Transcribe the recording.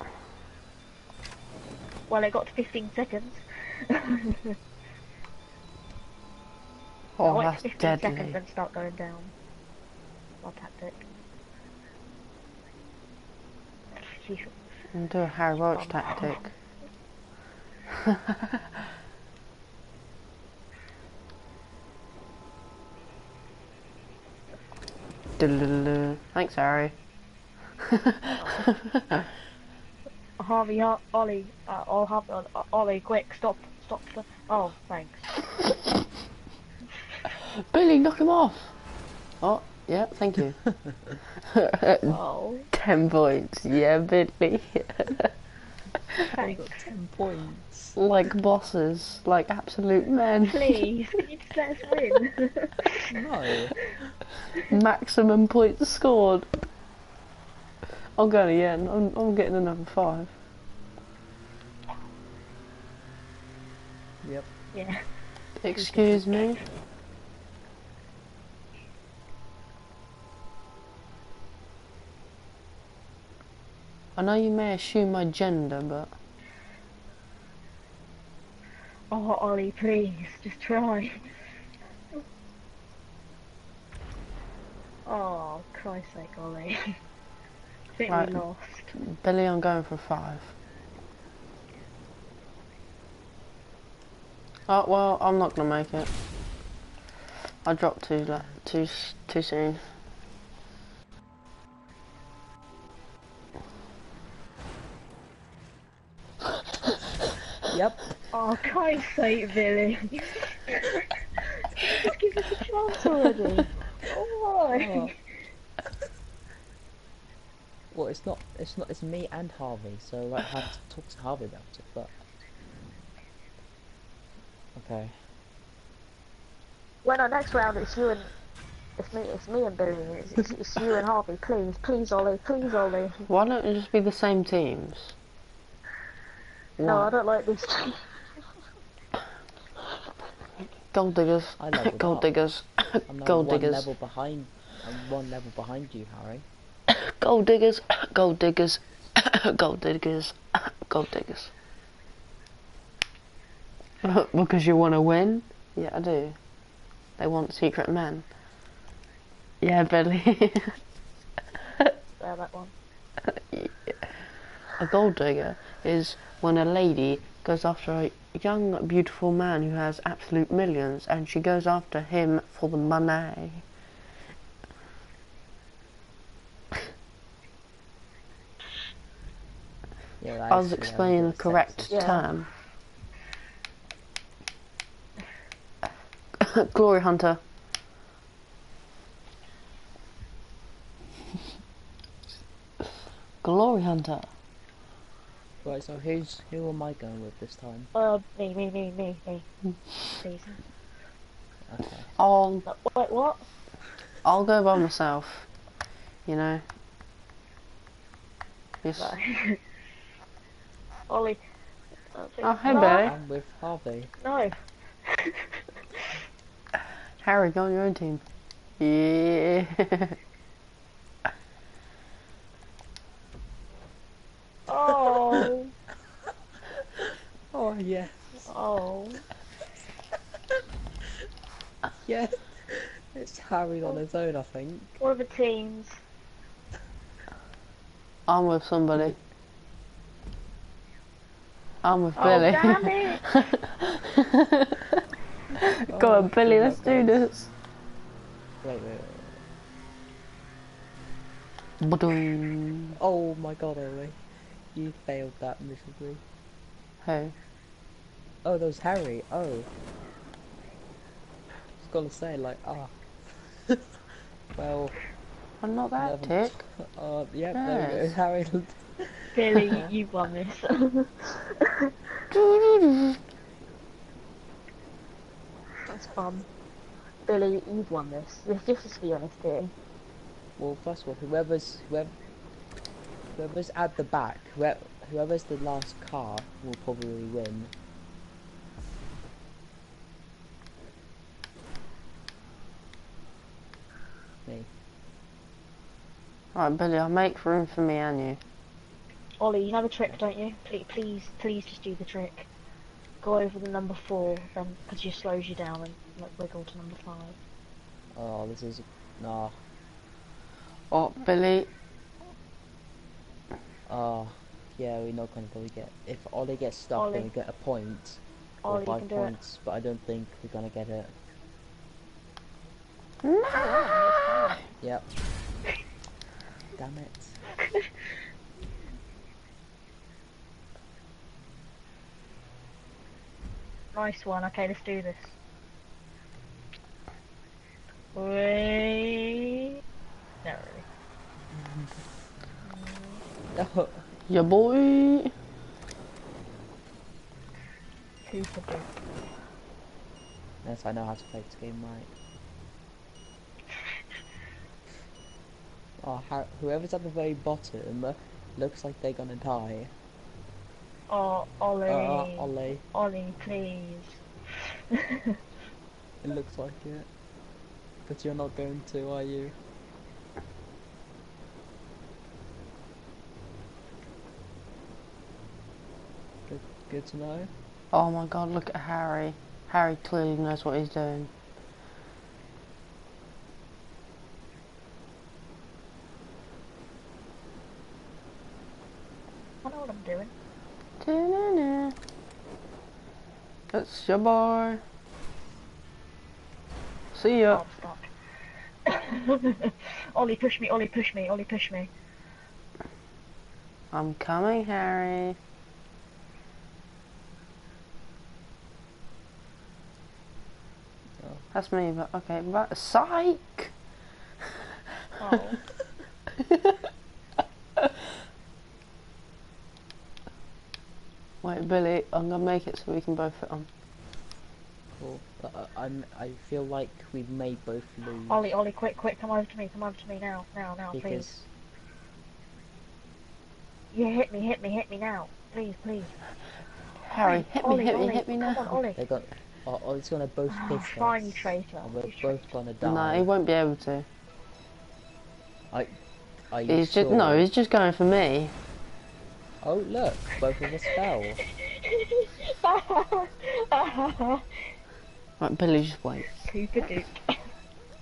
well, it got to 15 seconds. Oh, wait that's till 15 seconds, deadly. then start going down. My tactic. And do a Harry Roach Um, tactic. Thanks, Harry. Harvey, Ollie, uh, I'll have uh, Ollie, quick, stop, stop, stop. oh, thanks. Billy, knock him off. Oh, yeah, thank you. Ten points, yeah, Billy. We thanks. got ten points. like bosses, like absolute men. Please, can you just let us win? No. Maximum points scored. I'm going again. I'm, I'm getting another five. Yep. yeah. Excuse me. I know you may assume my gender, but Oh, Ollie, please, just try. Oh, Christ's sake, Ollie. Think Right. lost. Billy, I'm going for five. Oh well, I'm not gonna make it. I dropped too too too soon. Yep. Oh, Christ's sake, Billy. give us a chance already. Oh, Oh. Well, it's not. It's not. It's me and Harvey. So I have to talk to Harvey about it. But okay. Well, our next round it's you and it's me. It's me and Billy. It's, it's, it's you and Harvey. Please, please, Ollie. Please, Ollie. Why don't it just be the same teams? No, I don't like this. Gold diggers. I leveled Gold up. diggers. I'm now Gold one diggers. level behind. I'm one level behind you, Harry. Gold diggers. Gold diggers. Gold diggers. Gold diggers. because you want to win? Yeah, I do. They want secret men. Yeah, Billy. Yeah, that one. a gold digger is when a lady goes after a young, beautiful man who has absolute millions and she goes after him for the money. Yeah, I was true, I'm a explaining the correct. Yeah. term. Glory Hunter. Glory Hunter. Right. So who's who am I going with this time? Uh, me, me, me, me, me. Please. Okay. I'll Wait, what? I'll go by myself. You know. Yes. Right. Ollie. Oh, hey, no, Billy. I'm with Harvey. No. Harry, go on your own team. Yeah. Oh. Oh yeah. Oh. It's Harry on his own, I think. What are the teams? I'm with somebody. I'm with Oh, Billy. damn it. Go Oh, on, Billy, my let's do God. this. Wait, wait, wait. Oh my god, Ollie. You failed that miserably. Who? Oh, that was Harry. Oh. I was gonna say, like, ah. well, I'm not that Eleven. tick. uh, yeah, there we go. Yes. Harry. Billy, you won this. That's fun. Billy, you've won this. This this is the honest here. well, first of all, whoever's whoever, whoever's at the back, whoever, whoever's the last car will probably win. Me. Right, Billy, I'll make room for me and you. Ollie, you know the trick, don't you? Please, please, please just do the trick. Go over the number four, um, then because it slows you down and like wiggle to number five. Oh, this is nah. Oh, Billy, Oh, yeah, we're not gonna probably get. If Ollie gets stuck, then we get a point or Ollie, five can do points. But I don't think we're gonna get it. it. Yep. Damn it. Nice one. Okay, let's do this. Wait. No, really. Oh, ya boy. Super good. yes, I know how to play this game right. Oh, how, whoever's at the very bottom looks like they're gonna die. Oh, Ollie. Uh, Ollie, Ollie, please. it looks like it. But you're not going to, are you? Good, good to know. Oh my god, look at Harry. Harry clearly knows what he's doing. I know what I'm doing. Ta-na-na. That's your boy. See ya. Oh. Ollie, push me. Ollie, push me. Ollie, push me. I'm coming, Harry. Oh. That's me, but okay, but psych! Oh. Wait, Billy, I'm gonna make it so we can both fit on. Cool. But uh, I'm. I feel like we may both lose Ollie, Ollie, quick, quick, come over to me. Come over to me now. Now, now, please. because Yeah, hit me, hit me, hit me now. Please, please. Harry, hit me, Ollie, hit me, hit me Come now. on, Ollie. they got. Oh, oh, it's gonna both Oh, hit fine, you us, traitor. and we're You traitor. gonna die. No, he won't be able to. I. Are you He's just no, he's just going for me. Oh look, both of us fell. Right, Billy, just wait. Super duke.